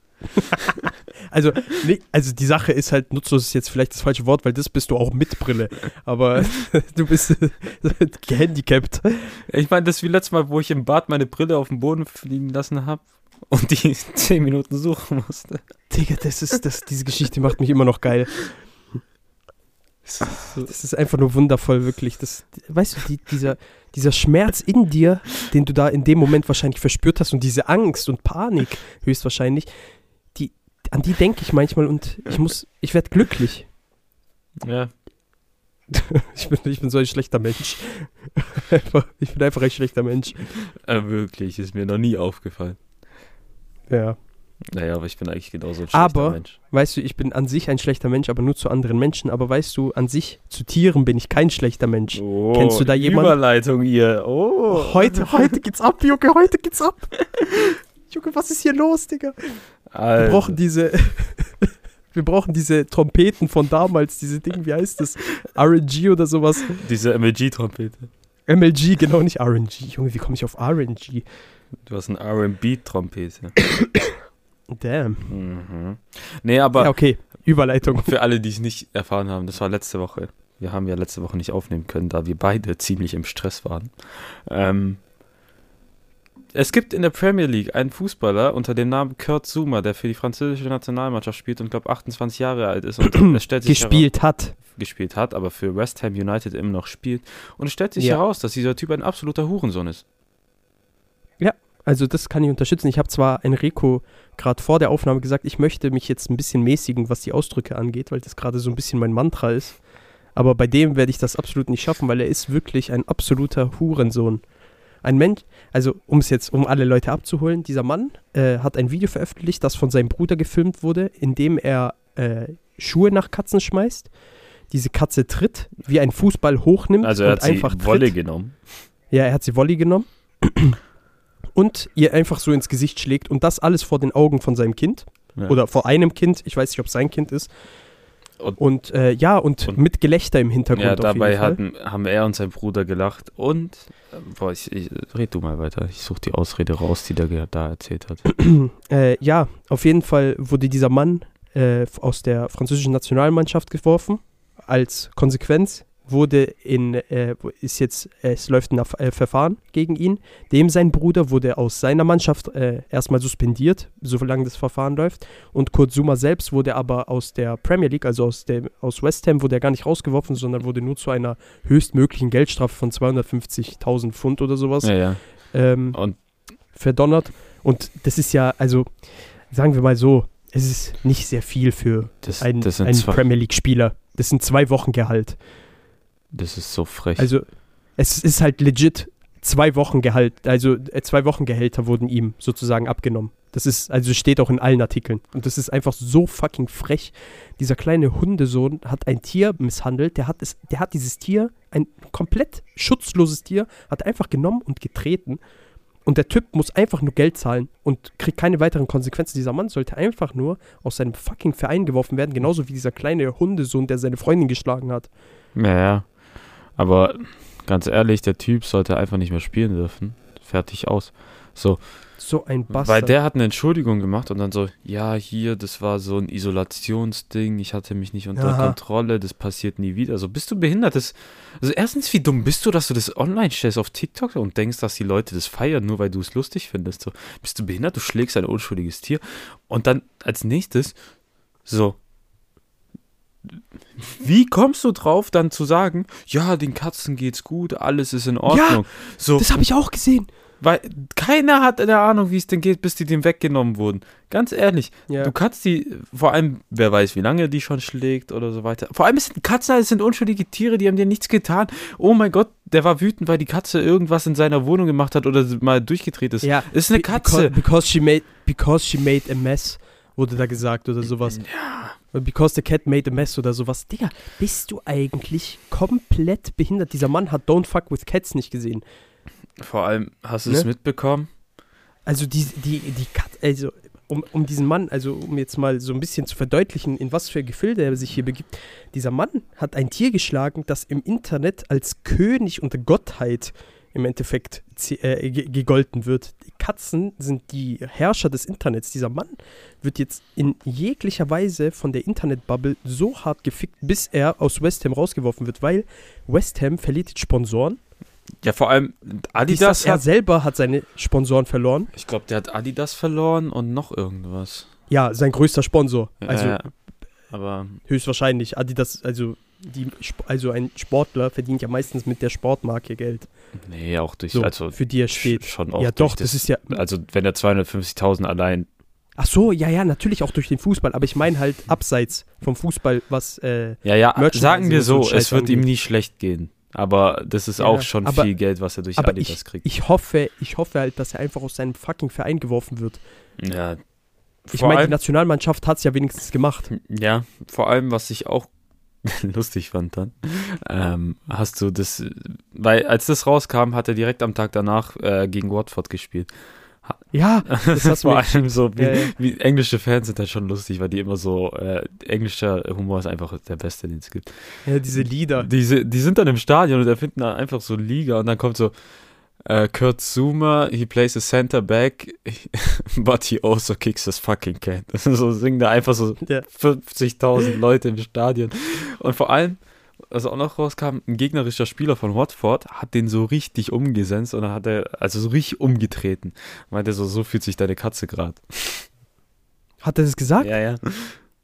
Also, nee, also die Sache ist halt, nutzlos ist jetzt vielleicht das falsche Wort, weil das bist du auch mit Brille. Aber du bist gehandicapt. Ich meine, das ist wie letztes Mal, wo ich im Bad meine Brille auf den Boden fliegen lassen habe und die 10 Minuten suchen musste. Digga, das ist, das, diese Geschichte macht mich immer noch geil. Das ist einfach nur wundervoll, wirklich. Das, weißt du, die, dieser, dieser Schmerz in dir, den du da in dem Moment wahrscheinlich verspürt hast und diese Angst und Panik höchstwahrscheinlich, die, an die denke ich manchmal und ich muss, ich werde glücklich. Ja, Ich bin, ich bin so ein schlechter Mensch. Einfach, ich bin einfach ein schlechter Mensch. äh, wirklich, ist mir noch nie aufgefallen. Ja. Naja, aber ich bin eigentlich genauso ein schlechter Aber- Mensch. Weißt du, ich bin an sich ein schlechter Mensch, aber nur zu anderen Menschen. Aber weißt du, an sich zu Tieren bin ich kein schlechter Mensch. Oh, Kennst du da jemanden? Überleitung ihr. Oh. Heute, heute geht's ab, Junge, heute geht's ab. Junge, was ist hier los, Digga? Wir Alter. brauchen diese. Wir brauchen diese Trompeten von damals, diese Ding, wie heißt das? RNG oder sowas. Diese MLG-Trompete. MLG, genau nicht RNG. Junge, wie komme ich auf RNG? Du hast eine RB-Trompete. Damn. mhm. Nee, aber ja, okay. Überleitung. für alle, die es nicht erfahren haben, das war letzte Woche. Wir haben ja letzte Woche nicht aufnehmen können, da wir beide ziemlich im Stress waren. Ähm, es gibt in der Premier League einen Fußballer unter dem Namen Kurt Zuma, der für die französische Nationalmannschaft spielt und glaube 28 Jahre alt ist und es stellt sich heraus- Gespielt hat. gespielt hat, aber für West Ham United immer noch spielt. Und es stellt sich Ja. heraus, dass dieser Typ ein absoluter Hurensohn ist. Also das kann ich unterstützen. Ich habe zwar Enrico gerade vor der Aufnahme gesagt, ich möchte mich jetzt ein bisschen mäßigen, was die Ausdrücke angeht, weil das gerade so ein bisschen mein Mantra ist. Aber bei dem werde ich das absolut nicht schaffen, weil er ist wirklich ein absoluter Hurensohn. Ein Mensch, also um es jetzt, um alle Leute abzuholen, dieser Mann äh, hat ein Video veröffentlicht, das von seinem Bruder gefilmt wurde, in dem er äh, Schuhe nach Katzen schmeißt, diese Katze tritt, wie ein Fußball hochnimmt Also er hat und sie einfach Wolle tritt. genommen. Ja, er hat sie Volley genommen und ihr einfach so ins Gesicht schlägt und das alles vor den Augen von seinem Kind Ja. oder vor einem Kind, ich weiß nicht, ob es sein Kind ist. Und- Und, äh, ja, und, und- mit Gelächter im Hintergrund. Ja, auf jeden dabei Fall. hatten, haben er und sein Bruder gelacht und. äh, Boah, ich, ich, red du mal weiter. Ich suche die Ausrede raus, die der ge- da erzählt hat. Äh, ja, auf jeden Fall wurde dieser Mann äh, f- aus der französischen Nationalmannschaft geworfen. Als Konsequenz wurde in, äh, wo ist jetzt, äh, es läuft ein Aff- äh, Verfahren gegen ihn. Dem sein Bruder wurde aus seiner Mannschaft äh, erstmal suspendiert, solange das Verfahren läuft. Und Kurt Zuma selbst wurde aber aus der Premier League, also aus, dem, aus West Ham, wurde er gar nicht rausgeworfen, sondern wurde nur zu einer höchstmöglichen Geldstrafe von 250.000 Pfund oder sowas Ja, ja. ähm, Und- verdonnert. Und das ist ja, also sagen wir mal so, es ist nicht sehr viel für Das, einen, das, sind einen zwei, Premier League-Spieler. Das sind zwei Wochen Gehalt. das ist so frech. Also es ist halt legit zwei Wochen Gehalt, also äh, zwei Wochen Gehälter wurden ihm sozusagen abgenommen. Das ist, also steht auch in allen Artikeln. Und das ist einfach so fucking frech. Dieser kleine Hundesohn hat ein Tier misshandelt, der hat es, der hat dieses Tier, ein komplett schutzloses Tier, hat einfach genommen und getreten. Und der Typ muss einfach nur Geld zahlen und kriegt keine weiteren Konsequenzen. Dieser Mann sollte einfach nur aus seinem fucking Verein geworfen werden, genauso wie dieser kleine Hundesohn, der seine Freundin geschlagen hat. ja, ja. Aber ganz ehrlich, der Typ sollte einfach nicht mehr spielen dürfen. Fertig aus. So, So ein Bastard. Weil der hat eine Entschuldigung gemacht und dann so, ja, hier, das war so ein Isolationsding, ich hatte mich nicht unter Aha. Kontrolle, das passiert nie wieder. Also bist du behindert? Das, also erstens, wie dumm bist du, dass du das online stellst auf TikTok und denkst, dass die Leute das feiern, nur weil du es lustig findest. So, bist du behindert? Du schlägst ein unschuldiges Tier. Und dann als nächstes, so. Wie kommst du drauf, dann zu sagen, ja, den Katzen geht's gut, alles ist in Ordnung? so, Das habe ich auch gesehen. weil keiner hat eine Ahnung, wie es denn geht, bis die dem weggenommen wurden. Ganz ehrlich, Ja. du kannst die, vor allem, wer weiß, wie lange die schon schlägt oder so weiter. Vor allem, es sind Katzen, es sind unschuldige Tiere, die haben dir nichts getan. Oh mein Gott, der war wütend, weil die Katze irgendwas in seiner Wohnung gemacht hat oder mal durchgedreht ist. ja. Ist eine Be- Katze. Because, because she made because she made a mess wurde da gesagt oder sowas. Oder Because the cat made a mess oder sowas. Digga, bist du eigentlich komplett behindert? Dieser Mann hat Don't fuck with cats nicht gesehen. Vor allem, hast du Ne? es mitbekommen? Also die die die Kat also um, um diesen Mann, also um jetzt mal so ein bisschen zu verdeutlichen, in was für Gefilde er sich hier begibt. Dieser Mann hat ein Tier geschlagen, das im Internet als König und Gottheit im Endeffekt zi- äh, ge- gegolten wird. Die Katzen sind die Herrscher des Internets. Dieser Mann wird jetzt in jeglicher Weise von der Internetbubble so hart gefickt, bis er aus West Ham rausgeworfen wird, weil West Ham verliert jetzt Sponsoren. Ja, vor allem, Dies, das Adidas er hat. selber hat seine Sponsoren verloren. Ich glaube, der hat Adidas verloren und noch irgendwas. Ja, sein größter Sponsor. Also ja, aber höchstwahrscheinlich. Adidas, also, die, Sp- also ein Sportler verdient ja meistens mit der Sportmarke Geld, nee, auch durch. so, also, für die er steht. schon auch Ja, durch doch, das, ist ja. Also, wenn er 250.000 allein Ach so, ja, ja, natürlich auch durch den Fußball, aber ich meine halt abseits vom Fußball, was. Äh, Ja, ja, Merchandising sagen wir und so so, einen Scheiß es wird ihm angeht. nie schlecht gehen. Aber das ist Ja, auch schon aber- viel Geld, was er durch aber Adidas ich, kriegt. ich hoffe, ich hoffe halt, dass er einfach aus seinem fucking Verein geworfen wird. Ja. Ich Vor meine, die allem- Hm. Nationalmannschaft hat es ja wenigstens gemacht. ja, vor allem, was ich auch lustig fand dann, ähm, hast du das, weil als das rauskam, hat er direkt am Tag danach äh, gegen Watford gespielt. Ja, das hast du Vor mir. allem so, wie, Ja, ja. wie englische Fans sind halt schon lustig, weil die immer so, äh, englischer Humor ist einfach der beste, den es gibt. Ja, diese Lieder. Die, si- die sind dann im Stadion und erfinden dann einfach so Liga und dann kommt so äh, Kurt Zuma, he plays a center back, but he also kicks his fucking can. so singen da einfach so Ja. 50.000 Leute im Stadion. Und vor allem, was auch noch rauskam, ein gegnerischer Spieler von Watford hat den so richtig umgesenzt und dann hat er, also so richtig umgetreten. Meinte so, so fühlt sich deine Katze gerade. Hat er das gesagt? Ja, ja.